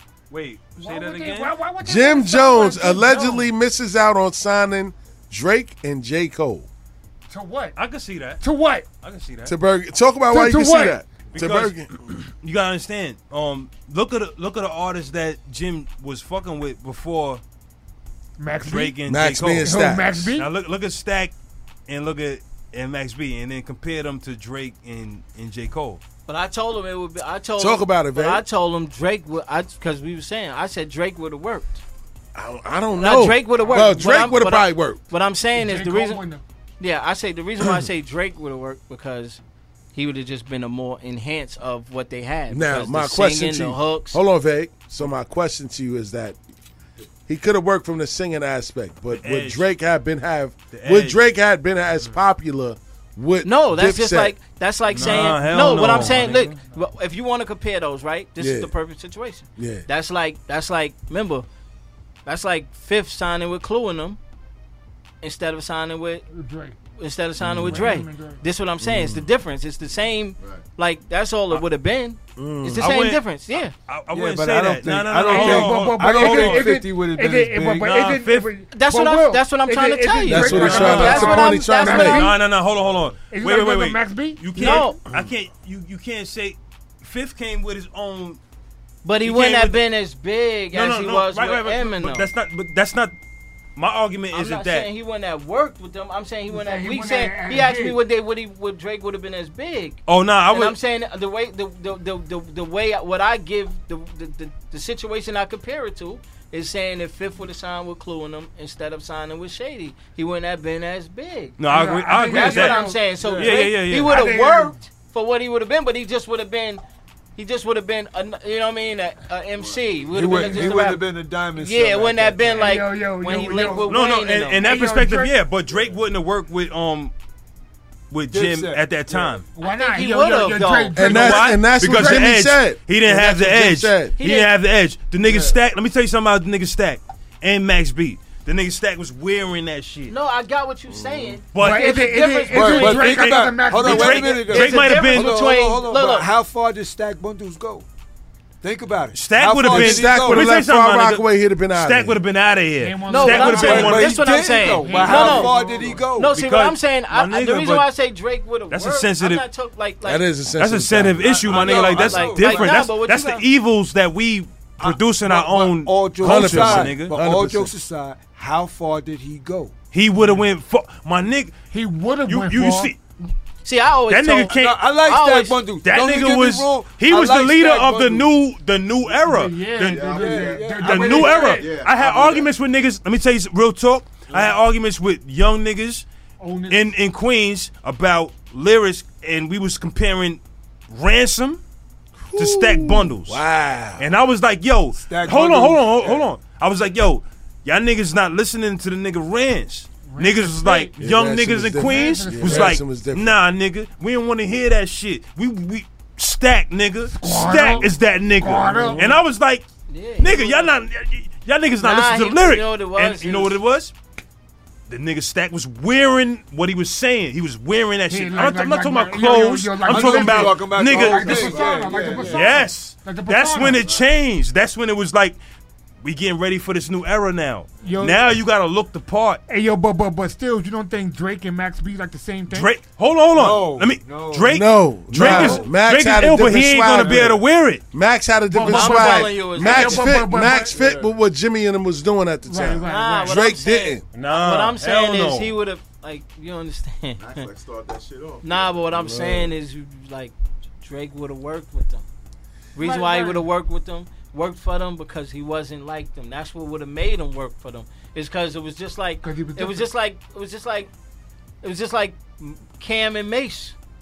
Wait, say Why that would they- again. why- why Jim do something like Jones Jim allegedly Jones? misses out on signing Drake and J. Cole. To what? I can see that. To what? I can see that. To Bergen. Talk about To- why you can what? see that. To Because- Bergen. You gotta understand. Um, look at the, look at the artists that Jim was fucking with before Max Drake B? and Max J. B Cole. and Stack. Max B? Now look look at Stack and look at and Max B, and then compare them to Drake and and J Cole. But I told him it would be. I told Talk him, about it, but Van. I told him Drake would. I because we were saying. I said Drake would have worked. I don't, I don't Now, know. Drake would have worked. Well, Drake would have but I'm- probably worked. What I'm saying is J. the Cole reason. wouldn't. Yeah, I say the reason why I say Drake would have worked because he would have just been a more enhanced of what they had. Now, my the question singing, to the you. hooks. Hold on, Vague. So my question to you is that he could have worked from the singing aspect, but with Drake had been have with Drake had been as popular with No, that's just like that's like nah, saying no, no, what I'm saying, look, if you want to compare those, right? This yeah. is the perfect situation. Yeah. That's like that's like remember, that's like fifth signing with Clue in them instead of signing with Drake instead of signing mm, with Dre. Dre. This what I'm saying. It's the difference. It's the same. Right. Like that's all it would have been. Mm. It's the same difference. Yeah. I, I, wouldn't yeah, say that. I don't think. No, no, no, I don't think fifty would have been big. Nah, that's what I'm. That's what I'm trying to tell you. That's what trying. That's what I'm trying to make. No, no, no. Hold on, hold on. Wait, wait, wait, Max B. You can't. I can't. You you can't say. Fifth came with his own. But he, wouldn't have been as big as he was with Eminem. But that's not. But that's not my argument I'm isn't not that saying he wouldn't have worked with them. I'm saying he wouldn't. Have, he, said he asked me what they would he what Drake would have been as big. Oh no, nah, I would. I'm saying the way the the, the, the, the way what I give the, the the, the situation I compare it to is saying if Fifth would have signed with Clue and them instead of signing with Shady, he wouldn't have been as big. No, I agree. I agree that's what that. I'm saying. So yeah, Drake, yeah, yeah, yeah. he would have worked for what he would have been, but he just would have been he just would have been, a, you know what I mean, An MC. Would he would, have been a diamond. Yeah, it wouldn't have been like yo, yo, when yo, he linked with no, Wayne. No, no, in, in that hey, perspective, yeah. But Drake wouldn't have worked with um with Jim at that time. Yeah. Why not? He would have though. Drake, and that's, and that's because what Jimmy edge, said. He didn't and have the edge. He, he didn't, have the edge. The niggas yeah. stack. Let me tell you something about the niggas stack and Max B. The nigga Stack was wearing that shit. No, I got what you're saying. But right, difference between Drake, might have been between. Hold on, hold on, look, look. How far did Stack bundles go? Think about it. Stack would have been Stack would have left Far Rockaway. He'd have been out. Stack would have been out of here. No, Stack would have been one. This what I'm saying. Go, but how no, far did he go? No, see what I'm saying. I, nigga, the reason why I say Drake would have. That's worked, a sensitive. Talk, like, like, that is a sensitive. That's a sensitive issue, my nigga. Like that's different. that's the evils that we producing our own all culture, nigga. But all jokes aside, how far did he go? He would have went far. My nigga, he would have you, went you, far. You see, See, I always that nigga can't. No, I like I That Don't nigga was he was the leader Stag of Bundu. the new the new era. Yeah, the, new era. I had I arguments that. with niggas. Let me tell you real talk. Yeah. I had arguments with young niggas in in Queens about lyrics, and we was comparing ransom Ooh. to stack bundles. Wow. And I was like, yo, stack hold bundles. on, hold on, hold, yeah. hold on. I was like, yo, Y'all niggas not listening to the nigga Ranch. Ranch niggas was like, yeah, young niggas in Queens was, was like, was nah, nigga, we don't want to hear that shit. We we stack, nigga. Stack is that nigga. And I was like, nigga, y'all not y'all niggas not nah, listening to the lyric. You know what it was? And you know what it was? The nigga Stack was wearing what he was saying. He was wearing that he shit. Like, I'm, like, I'm like, not talking about clothes. I'm talking about, talking about nigga. Yes, that's when it changed. That's when it was like we getting ready for this new era now. Yo, now you gotta look the part. Hey yo, but but but still, you don't think Drake and Max B like the same thing? Drake, hold on, hold on. No, Let me. No, Drake, no, Drake no. is Max Drake had is ill, but he ain't gonna be able to wear it. Max had a different well, swag. Max right. fit, but, but, Max fit but what Jimmy and him was doing at the time. Right, right, nah, Drake saying, didn't. Nah, what I'm saying is he would have like you understand. Max like that shit off. Nah, but what I'm saying is like Drake would have worked with them. Reason why he would have worked with them worked for them because he wasn't like them. That's what would have made him work for them. Is because it was just like it was just like it was just like it was just like Cam and Mase.